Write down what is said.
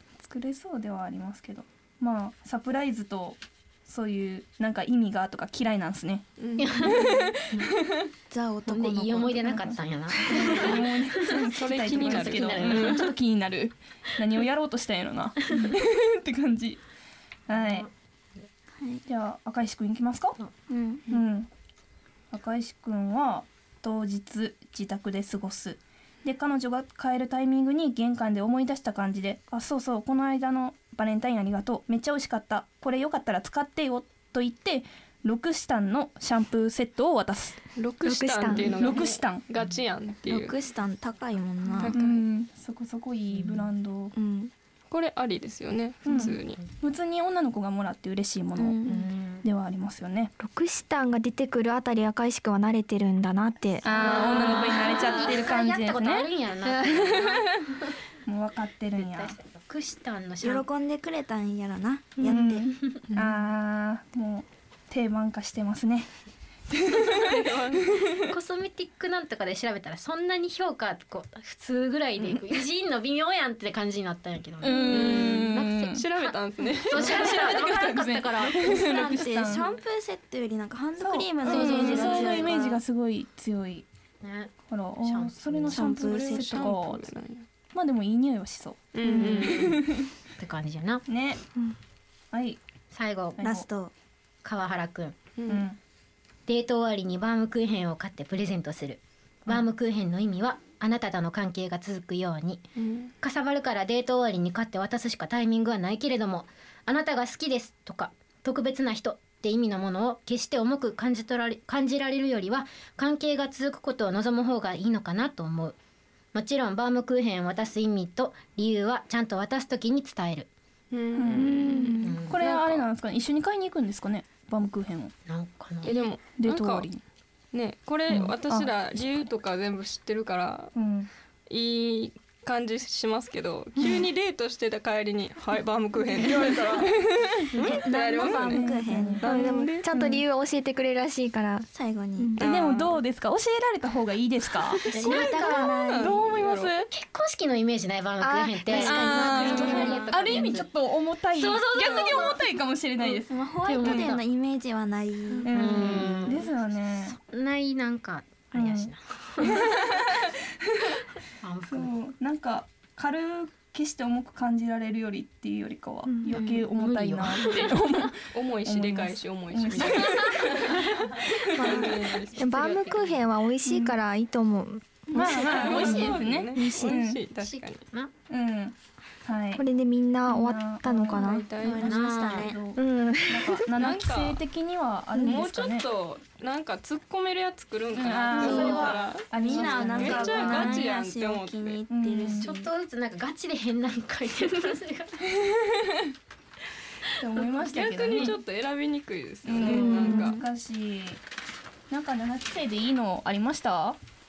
作れそうではありますけどまあサプライズとそういうなんか意味がとか嫌いなんです ねザほ男んので子いい思い出なかったんやな。それ気になるけど気になるうんちょっと気になる何をやろうとしたんやろな って感じはいじゃあ赤石くんいきますかうんうん、赤石くんは当日自宅で過ごすで彼女が帰るタイミングに玄関で思い出した感じで「あそうそうこの間のバレンタインありがとうめっちゃ美味しかったこれよかったら使ってよ」と言ってロクシタンのシャンプーセットを渡すロクシタンっていうのがロクシタンガチやんってロいクうシタン高いもんな高うんそこそこいいブランド、うんこれありですよね普通に普通に女の子がもらって嬉しいもうのんではありますよね、ロクシタンが出てくるあたり赤石君は慣れてるんだなってああ女の子に慣れちゃってる感じやでったすことあねるんやな。もう分かってるんやクシタンのシャンプ喜んでくれたんやらなやっうんあーもう定番化してますねー コスメティックなんとかで調べたらそんなに評価こう普通ぐらいでいく偉人の微妙やんって感じになったんやけどね。んなん か調べたんですね せそう調べたら分からんかったから。てシャンプーってシャンプーセットよりなんかハンドクリームのイメージが強いからそうのイメージがすごい強いねほらあシャーンプーそれのシャンプーセットかまあでもいい匂いはしそうんって感じやな。うね、はい、最後ラスト川原くん。うんデート終わりにバームクーヘンを買ってプレゼントする。バームクーヘンの意味はあなたとの関係が続くように。かさばるからデート終わりに買って渡すしかタイミングはないけれども、あなたが好きですとか特別な人って意味のものを決して重く感じ取られ感じられるよりは関係が続くことを望む方がいいのかなと思う。もちろんバームクーヘンを渡す意味と理由はちゃんと渡す時に伝える。うんこれあれなんですかね一緒に買いに行くんですかねバームクーヘンをなんかな。えでもデート終なわんかりにねこれうん私ら理由とか全部知ってるからうんいい感じしますけど急にデートしてた帰りに「はいバームクーヘン」って言われたらえ何のバームクーヘンうんでもなんでちゃんと理由を教えてくれるらしいから、最後に、うんえでもどうですか教えられた方がいいですか知りたくないどう思います結婚式のイメージないバームクーヘンっあて。確かにあーある意味ちょっと重たいそうそうそう逆に重たいかもしれないです、まあホワイトデーのイメージはない、うんですよねないなんかあれやしな。そあ僕もうなんか軽く決して重く感じられるよりっていうよりかはうん余計重たいなって思う重いしでかいし重いしみたいなでもバームクーヘンは美味しいからいいと思う、まあまあ美味しいですね。美味しいうん美味しい確かになうん。はいこ。れでみんな終わったのかな大。体終わりましたね。うん。なんか七期生的にはあるんもでうすちょかっね。となんか突っ込めるやつ作るんかうんなあとー思ったらあみんななんめかっちゃガチやんっして思をって気に入ってるし、ちょっとずつなんかガチで変なの書いてる感じがって思いましたけど逆にねち。ょっと選びにくいですようね、んなんか難しい。なんか七期生でいいのありました？